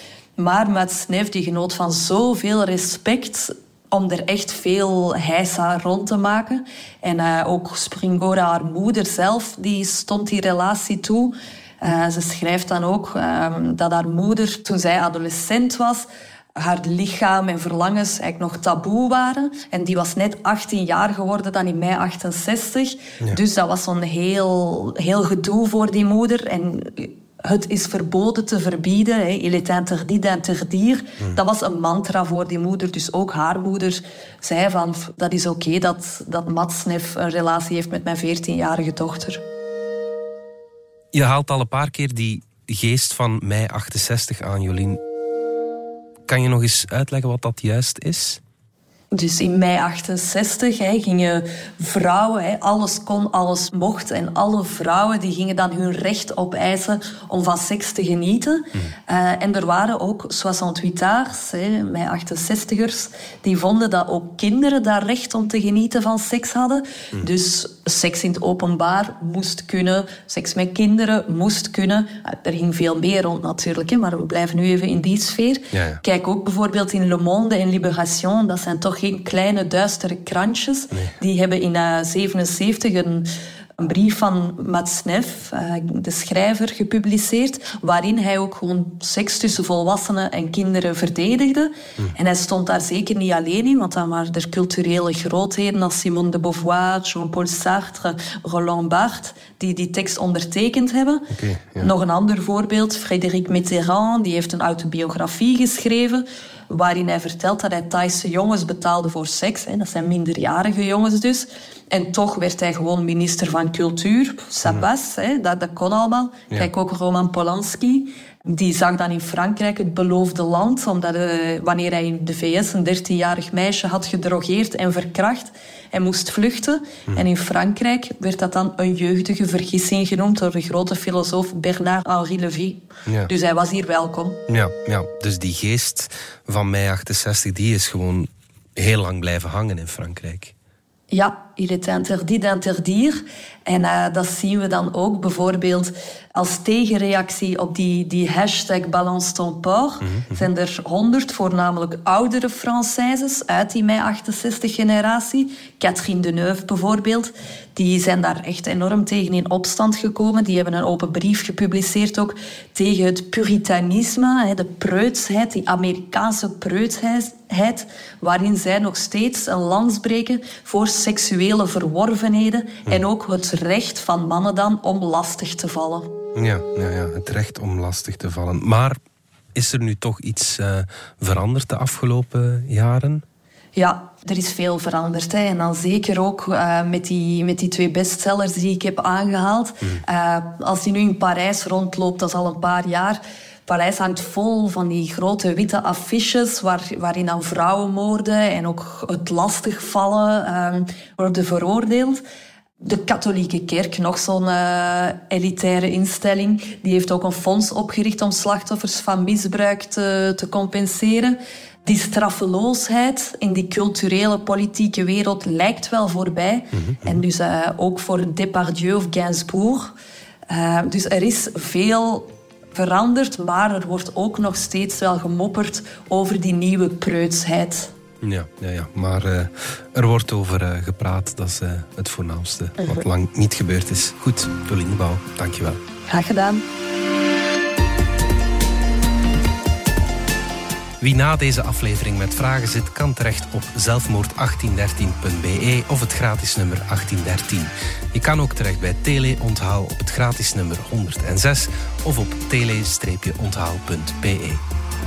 Maar Matsneff die genoot van zoveel respect om er echt veel heisa rond te maken. En uh, ook Springora, haar moeder zelf, die stond die relatie toe. Uh, ze schrijft dan ook uh, dat haar moeder, toen zij adolescent was, haar lichaam en verlangens eigenlijk nog taboe waren. En die was net 18 jaar geworden dan in mei 68. Dus dat was zo'n heel, heel gedoe voor die moeder. En het is verboden te verbieden. Hè. Il est interdit d'interdire. Mm. Dat was een mantra voor die moeder. Dus ook haar moeder zei van... dat is oké dat, dat Matsnef een relatie heeft met mijn 14-jarige dochter. Je haalt al een paar keer die geest van mei 68 aan, Jolien. Kan je nog eens uitleggen wat dat juist is? Dus in mei 68 hè, gingen vrouwen, hè, alles kon, alles mocht. En alle vrouwen die gingen dan hun recht opeisen om van seks te genieten. Hmm. Uh, en er waren ook 68-aars, mei 68ers, die vonden dat ook kinderen daar recht om te genieten van seks hadden. Hmm. Dus seks in het openbaar moest kunnen, seks met kinderen moest kunnen. Uh, er ging veel meer rond natuurlijk, hè, maar we blijven nu even in die sfeer. Ja, ja. Kijk ook bijvoorbeeld in Le Monde en Libération, dat zijn toch geen kleine duistere krantjes. Die hebben in 1977 uh, een, een, brief van Matsneff, uh, de schrijver, gepubliceerd, waarin hij ook gewoon seks tussen volwassenen en kinderen verdedigde. Hm. En hij stond daar zeker niet alleen in, want dan waren er culturele grootheden als Simone de Beauvoir, Jean-Paul Sartre, Roland Barthes, die die tekst ondertekend hebben. ja. Nog een ander voorbeeld, Frédéric Mitterrand, die heeft een autobiografie geschreven waarin hij vertelt dat hij Thaise jongens betaalde voor seks. Hè. Dat zijn minderjarige jongens dus. En toch werd hij gewoon minister van cultuur. Sabas, hè, dat, dat kon allemaal. Kijk ook Roman Polanski. Die zag dan in Frankrijk het beloofde land, omdat uh, wanneer hij in de VS een 13-jarig meisje had gedrogeerd en verkracht en moest vluchten. Hmm. En in Frankrijk werd dat dan een jeugdige vergissing genoemd door de grote filosoof Bernard-Henri Lévy. Ja. Dus hij was hier welkom. Ja, ja, dus die geest van mei 68 die is gewoon heel lang blijven hangen in Frankrijk. Ja, il est interdit d'interdire. En uh, dat zien we dan ook bijvoorbeeld als tegenreactie op die, die hashtag Balance ton port. Mm -hmm. Zijn er honderd, voornamelijk oudere Françaises uit die mei 68 generatie. Catherine Deneuve bijvoorbeeld. Die zijn daar echt enorm tegen in opstand gekomen. Die hebben een open brief gepubliceerd ook tegen het puritanisme, de preutsheid, die Amerikaanse preutsheid, waarin zij nog steeds een lans breken voor seksuele verworvenheden en ook het recht van mannen dan om lastig te vallen. Ja, ja, ja het recht om lastig te vallen. Maar is er nu toch iets uh, veranderd de afgelopen jaren? Ja, er is veel veranderd. Hè. En dan zeker ook uh, met, die, met die twee bestsellers die ik heb aangehaald. Mm. Uh, als die nu in Parijs rondloopt, dat is al een paar jaar... Parijs hangt vol van die grote witte affiches waar, waarin dan vrouwenmoorden en ook het lastigvallen uh, worden veroordeeld de katholieke kerk, nog zo'n uh, elitaire instelling, die heeft ook een fonds opgericht om slachtoffers van misbruik te, te compenseren. Die straffeloosheid in die culturele politieke wereld lijkt wel voorbij. Mhm. En dus uh, ook voor Depardieu of Gainsbourg. Uh, dus er is veel veranderd, maar er wordt ook nog steeds wel gemopperd over die nieuwe preutsheid. Ja, ja, ja. maar uh, er wordt over uh, gepraat. Dat is uh, het voornaamste wat lang niet gebeurd is. Goed, Jolien Bouw, dankjewel. Graag gedaan. Wie na deze aflevering met vragen zit, kan terecht op zelfmoord1813.be of het gratis nummer 1813. Je kan ook terecht bij Tele-onthaal op het gratis nummer 106 of op tele-onthaal.be.